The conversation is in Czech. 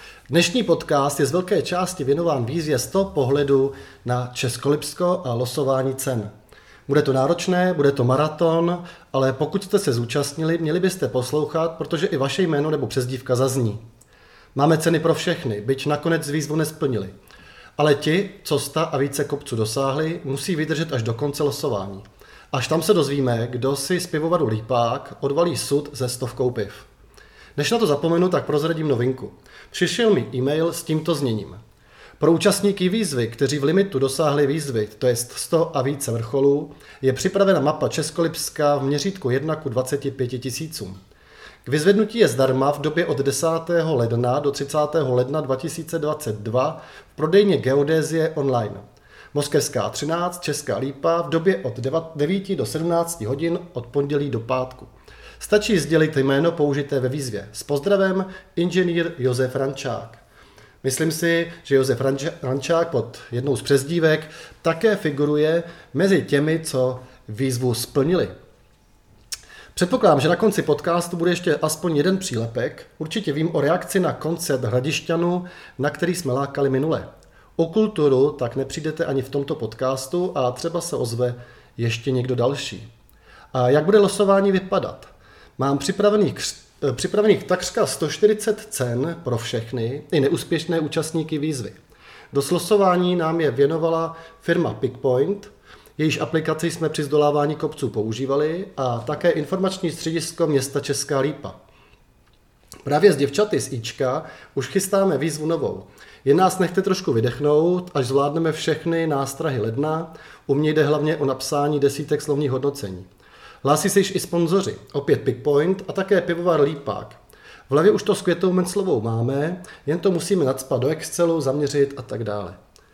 Dnešní podcast je z velké části věnován výzvě 100 pohledů na Českolipsko a losování cen. Bude to náročné, bude to maraton, ale pokud jste se zúčastnili, měli byste poslouchat, protože i vaše jméno nebo přezdívka zazní. Máme ceny pro všechny, byť nakonec výzvu nesplnili. Ale ti, co sta a více kopců dosáhli, musí vydržet až do konce losování. Až tam se dozvíme, kdo si z pivovaru Lípák odvalí sud ze stovkou piv. Než na to zapomenu, tak prozradím novinku. Přišel mi e-mail s tímto zněním. Pro účastníky výzvy, kteří v limitu dosáhli výzvy, to je 100 a více vrcholů, je připravena mapa Českolipska v měřítku 1 ku 25 tisícům. K vyzvednutí je zdarma v době od 10. ledna do 30. ledna 2022 v prodejně Geodézie online. Moskevská 13, Česká Lípa v době od 9 do 17 hodin od pondělí do pátku. Stačí sdělit jméno použité ve výzvě. S pozdravem, inženýr Josef Rančák. Myslím si, že Josef Ranč- Rančák pod jednou z přezdívek také figuruje mezi těmi, co výzvu splnili. Předpokládám, že na konci podcastu bude ještě aspoň jeden přílepek. Určitě vím o reakci na koncert Hradišťanů, na který jsme lákali minule. O kulturu tak nepřijdete ani v tomto podcastu a třeba se ozve ještě někdo další. A jak bude losování vypadat? Mám připravených, kř- eh, připravených takřka 140 cen pro všechny i neúspěšné účastníky výzvy. Do slosování nám je věnovala firma Pickpoint, jejíž aplikaci jsme při zdolávání kopců používali a také informační středisko města Česká Lípa. Právě s děvčaty z Ička už chystáme výzvu novou. Jen nás nechte trošku vydechnout, až zvládneme všechny nástrahy ledna. U mě jde hlavně o napsání desítek slovních hodnocení. Hlásí se již i sponzoři, opět Pickpoint a také pivovar Lípák. V hlavě už to s květou menclovou máme, jen to musíme nadspat do Excelu, zaměřit a tak dále.